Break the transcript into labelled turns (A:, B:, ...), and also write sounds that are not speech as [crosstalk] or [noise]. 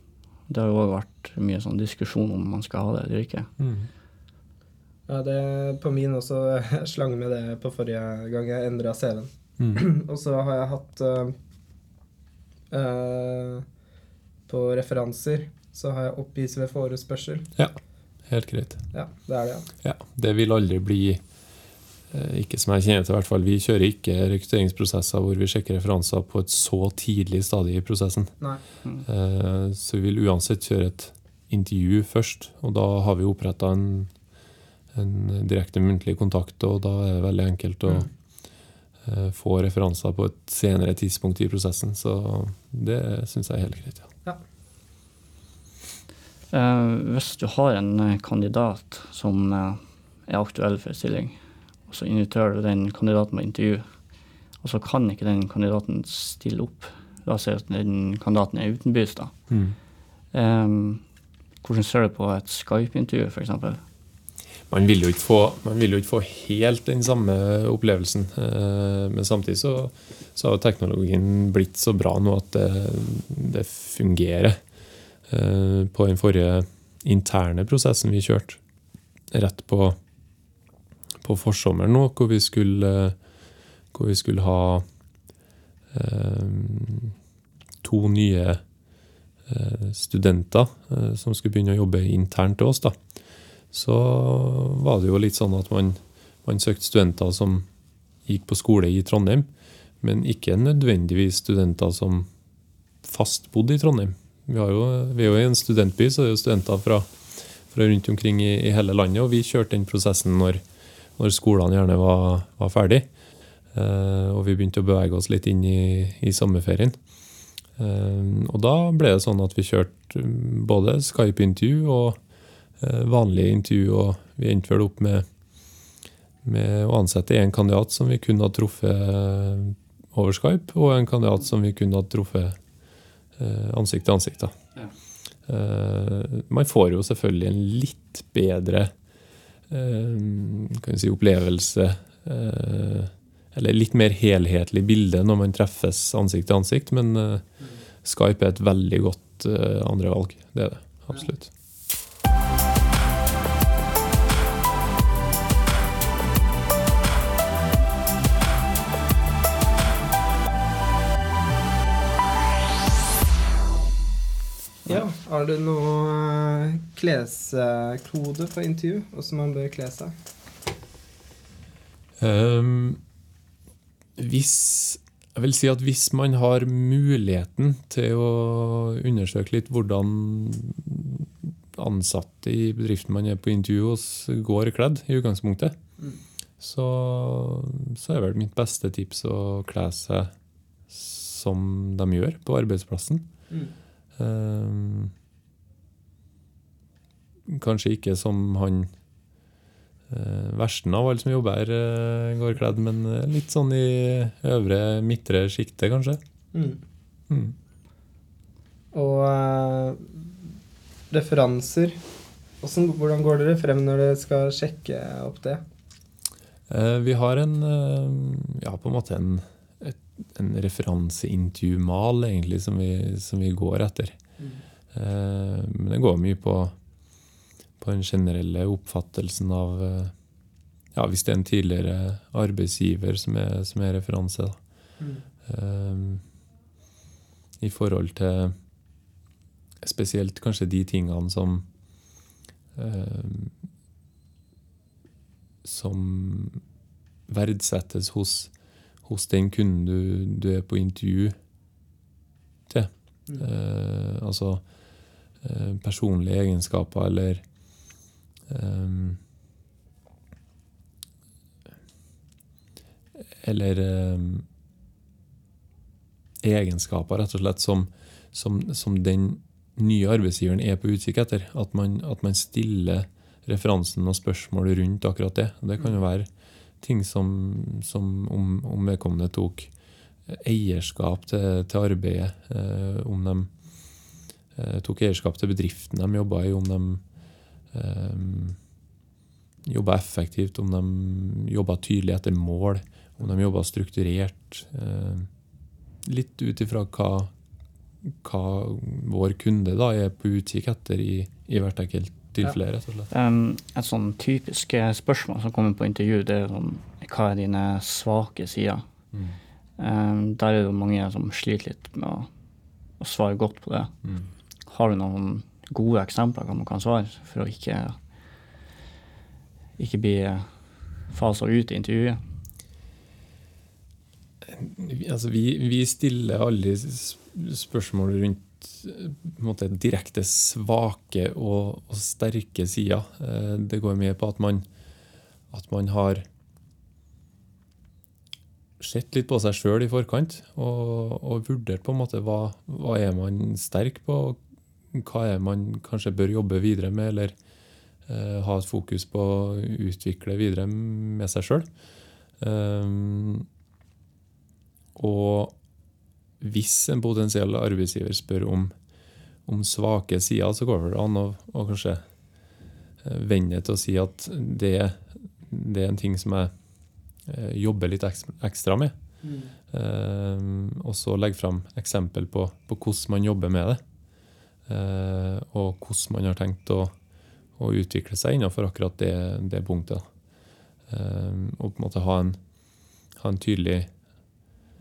A: det har jo òg vært mye sånn diskusjon om man skal ha det eller ikke.
B: Mm.
C: Ja, det på min også. [laughs] Jeg slang med det på forrige gang jeg endra CV-en.
B: Mm. [clears throat]
C: Og så har jeg hatt eh, eh, På referanser så har jeg oppgis ved forespørsel.
B: Ja, Helt greit.
C: Ja, det er det, ja.
B: Ja, det vil aldri bli eh, Ikke som jeg kjenner til, i hvert fall. Vi kjører ikke rekrutteringsprosesser hvor vi sjekker referanser på et så tidlig stadie i prosessen.
C: Nei.
B: Eh, Så vi vil uansett kjøre et intervju først, og da har vi oppretta en, en direkte muntlig kontakt, og da er det veldig enkelt å
C: Mm.
B: Eh, få referanser på et senere tidspunkt i prosessen. Så det syns jeg er helt greit. Ja.
A: Eh, hvis du har en eh, kandidat som er aktuell for en stilling, og så inviterer du den kandidaten på intervju, og så kan ikke den kandidaten stille opp. La oss si at den kandidaten er utenbys, da.
B: Mm.
A: Eh, hvordan ser du på et Skype-intervju, f.eks.?
B: Man vil, få, man vil jo ikke få helt den samme opplevelsen. eh, Men samtidig så, så har teknologien blitt så bra nå at det, det fungerer. Eh, På den forrige interne prosessen vi kjørte, rett på, på forsommeren nå, hvor vi skulle, hvor vi skulle ha eh, to nye eh, studenter eh, som skulle begynne å jobbe internt til oss. da så var det jo litt sånn at man, man søkte studenter som gikk på skole i Trondheim, men ikke nødvendigvis studenter som fast bodde i Trondheim. Vi, jo, vi er jo i en studentby, så det er jo studenter fra, fra rundt omkring i, i hele landet, og vi kjørte den prosessen når, når skolene gjerne var, var ferdig. Eh, og vi begynte å bevege oss litt inn i, i sommerferien. Eh, og da ble det sånn at vi kjørte både Skype-intervju og vanlige intervju, og vi endte vel opp med, med å ansette en kandidat som vi kunne ha truffet eh, over Skype, og en kandidat som vi kunne ha truffet eh, ansikt til ansikt.
A: Ja.
B: Eh, man får jo selvfølgelig en litt bedre eh, kan si, opplevelse, eh, eller litt mer helhetlig bilde når man treffes ansikt til ansikt, men eh, Skype er et veldig godt andrevalg. andre valg. Det er det, absolutt.
C: Ja, Har du noe eh, kleskode for intervju? Hvordan man bør kle seg?
B: Um, hvis Jeg vil si at hvis man har muligheten til å undersøke litt hvordan ansatte i bedriften man er på intervju hos, går kledd i utgangspunktet,
C: Mm.
B: så, så er vel mitt beste tips å kle seg som de gjør på arbeidsplassen.
C: Mm.
B: Ehm, kanskje ikke som han uh, versten av alle som jobber her, eh, går kledd, men eh, litt sånn i øvre, midtre sjiktet, kanskje.
C: Mm.
B: Mm.
C: Og eh, referanser Hvordan, hvordan går dere frem når dere skal sjekke opp det?
B: Eh, vi har en eh, ja, på en måte en, en referanseintervjumal, egentlig, som vi, som vi går etter. Eh, men det går mye på, på den generelle oppfattelsen av eh, Ja, hvis det er en tidligere arbeidsgiver som er, som er referanse.
C: Mm.
B: Eh, I forhold til spesielt kanskje de tingene som eh, Som verdsettes hos, hos den kunden du, du er på intervju til.
C: Mm.
B: Eh, altså eh, personlige egenskaper eller eh, Eller eh, egenskaper, rett og slett, som, som, som den nye arbeidsgiveren er på utkikk etter. At man, at man stiller referansen og spørsmål rundt akkurat det. Det kan jo være ting som, som om, om vedkommende tok eierskap til, til arbeidet. Eh, om de eh, tok eierskap til bedriften de jobba i, om de eh, jobba effektivt, om de jobba tydelig etter mål, om de jobba strukturert. Eh, litt ut ifra hva, hva vår kunde da er på utkikk etter i, i hvert enkelt tilfelle. rett og slett.
A: Um, et sånn typisk eh, spørsmål som kommer på intervju, det er sånn Hva er dine svake sider?
B: Mm.
A: Um, der er det jo mange som sliter litt med å, å svare godt på det.
B: Mm.
A: Har du noen gode eksempler hva man kan svare, for å ikke ikke bli fasa ut i intervjuet?
B: Altså, vi, vi stiller alle spørsmål rundt eh, måte, direkte svake og, og sterke sider. Eh, Det går mye på at man, at man har sett litt på seg sjøl i forkant og, og vurdert på en måte hva, hva er man sterk på, og hva er man kanskje bør jobbe videre med, eller eh, ha et fokus på å utvikle videre med seg sjøl. Og hvis en potensiell arbeidsgiver spør om, om svake sider, så går det an å, å kanskje eh, vende til å si at det, det er en ting som jeg eh, jobber litt ekstra, med. med. Eh, og så legge fram eksempel på, på hvordan man jobber med det. Uh, og hvordan man har tenkt å, å utvikle seg innenfor akkurat det, det punktet. Eh, og på en måte ha en, ha en tydelig